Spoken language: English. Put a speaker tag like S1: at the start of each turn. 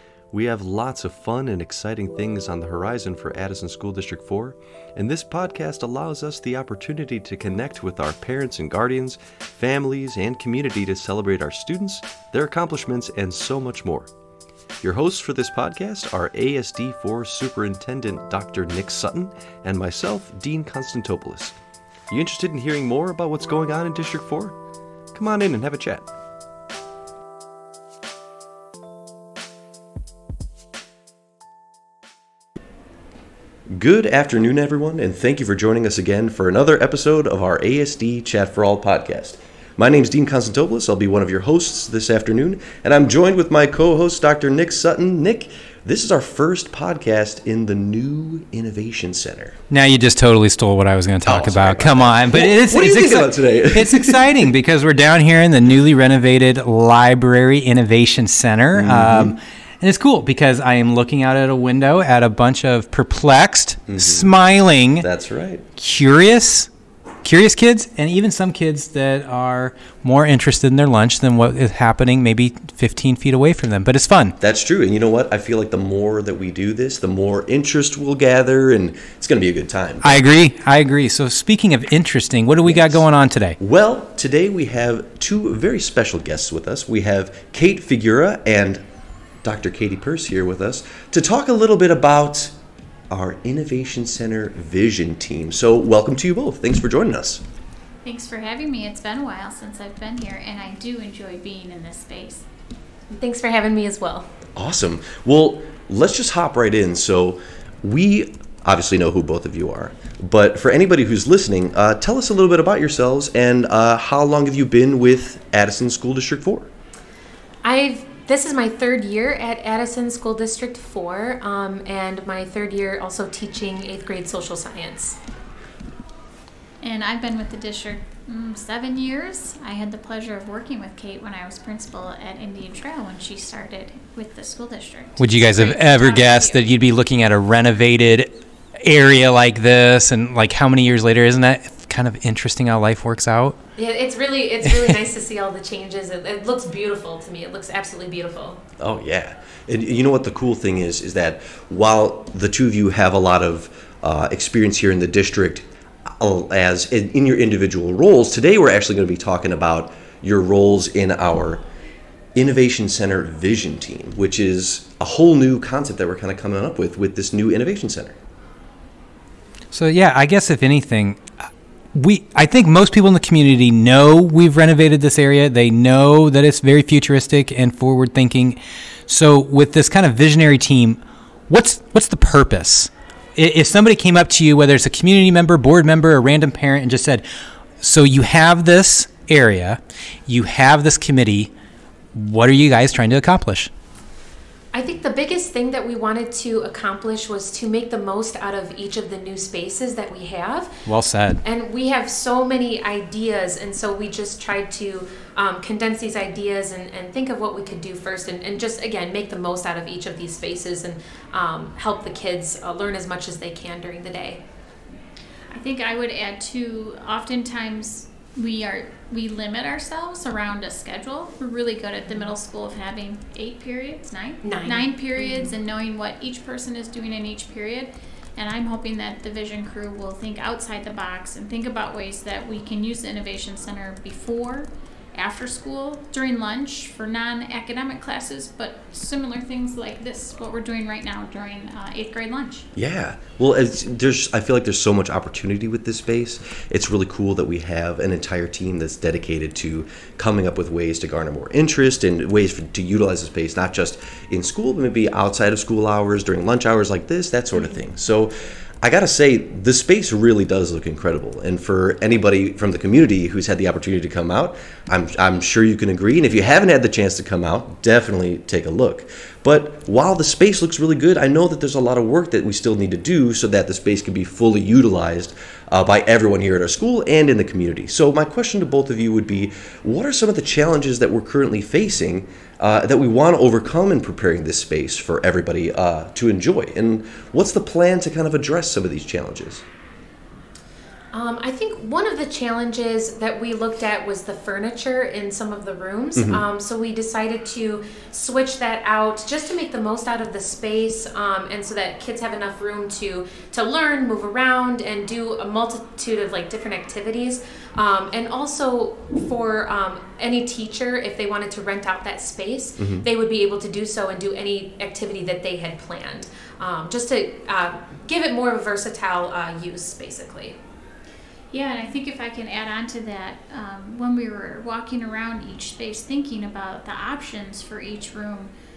S1: We have lots of fun and exciting things on the horizon for Addison School District 4, and this podcast allows us the opportunity to connect with our parents and guardians, families, and community to celebrate our students, their accomplishments, and so much more. Your hosts for this podcast are ASD4 Superintendent Dr. Nick Sutton and myself, Dean Konstantopoulos. You interested in hearing more about what's going on in District 4? Come on in and have a chat. Good afternoon, everyone, and thank you for joining us again for another episode of our ASD Chat for All podcast. My name is Dean Konstantopoulos. I'll be one of your hosts this afternoon, and I'm joined with my co-host, Dr. Nick Sutton. Nick, this is our first podcast in the new Innovation Center.
S2: Now you just totally stole what I was going to talk
S1: Oh, sorry
S2: about. Come on, but
S1: What-
S2: it's
S1: what
S2: it's,
S1: about today?
S2: it's exciting because we're down here in the newly renovated Library Innovation Center.
S1: Mm-hmm.
S2: Um, and it's cool because I am looking out at a window at a bunch of perplexed,
S1: Mm-hmm.
S2: smiling,
S1: That's right.
S2: curious, curious kids, and even some kids that are more interested in their lunch than what is happening maybe 15 feet away from them. But it's fun.
S1: That's true. And you know what? I feel like the more that we do this, the more interest we'll gather, and it's going to be a good time.
S2: I agree. I agree. So speaking of interesting, what do we got going on today?
S1: Well, today we have two very special guests with us. We have Kate Figura and Dr. Katie Purse here with us to talk a little bit about our Innovation Center Vision team. So, welcome to you both. Thanks for joining us.
S3: Thanks for having me. It's been a while since I've been here, and I do enjoy being in this space.
S4: Thanks for having me as well.
S1: Awesome. Well, let's just hop right in. So, we obviously know who both of you are, but for anybody who's listening, uh, tell us a little bit about yourselves and uh, how long have you been with Addison School District 4?
S4: I've this is my third year at Addison School District 4, um, and my third year also teaching eighth grade social science.
S3: And I've been with the district mm, seven years. I had the pleasure of working with Kate when I was principal at Indian Trail when she started with the school district.
S2: Would you guys have ever guessed
S3: you.
S2: that you'd be looking at a renovated area like this and like how many years later isn't that kind of interesting how life works out?
S4: Yeah, it's really it's really nice to see all the changes. It, it looks beautiful to me. It looks absolutely beautiful.
S1: Oh yeah, and you know what the cool thing is is that while the two of you have a lot of uh, experience here in the district, uh, as in, in your individual roles, today we're actually going to be talking about your roles in our Innovation Center Vision Team, which is a whole new concept that we're kind of coming up with with this new Innovation Center.
S2: So yeah, I guess if anything, we I think most people in the community know we've renovated this area. They know that it's very futuristic and forward thinking. So with this kind of visionary team, what's what's the purpose? If somebody came up to you, whether it's a community member, board member, a random parent, and just said, "So you have this area, you have this committee. What are you guys trying to accomplish?"
S4: I think the biggest thing that we wanted to accomplish was to make the most out of each of the new spaces that we have.
S2: Well said.
S4: And we have so many ideas, and so we just tried to um, condense these ideas and, and think of what we could do first, and, and just again make the most out of each of these spaces and um, help the kids uh, learn as much as they can during the day.
S3: I think I would add too. Oftentimes, we are we limit ourselves around a schedule. We're really good at the middle school of having eight periods, nine,
S4: Nine. Mm-hmm.
S3: periods, and knowing what each person is doing in each period. And I'm hoping that the Vision crew will think outside the box and think about ways that we can use the Innovation Center before, after school, during lunch for non-academic classes, but similar things like this, what we're doing right now during uh, eighth grade lunch.
S1: Yeah. Well, it's, there's. I feel like there's so much opportunity with this space. It's really cool that we have an entire team that's dedicated to coming up with ways to garner more interest and ways for, to utilize the space, not just in school, but maybe outside of school hours, during lunch hours like this, that sort of thing. So. I gotta say, the space really does look incredible, and for anybody from the community who's had the opportunity to come out, I'm I'm sure you can agree. And if you haven't had the chance to come out, definitely take a look. But while the space looks really good, I know that there's a lot of work that we still need to do so that the space can be fully utilized uh, by everyone here at our school and in the community. So, my question to both of you would be what are some of the challenges that we're currently facing uh, that we want to overcome in preparing this space for everybody uh, to enjoy? And what's the plan to kind of address some of these challenges?
S4: Um, I think one of the challenges that we looked at was the furniture in some of the rooms. Mm-hmm. Um, so we decided to switch that out just to make the most out of the space, um, and so that kids have enough room to to learn, move around, and do a multitude of like different activities. Um, and also for um, any teacher, if they wanted to rent out that space, mm-hmm. they would be able to do so and do any activity that they had planned, um, just to uh, give it more of a versatile uh, use, basically.
S3: Yeah, and I think if I can add on to that, um, when we were walking around each space thinking about the options for each room,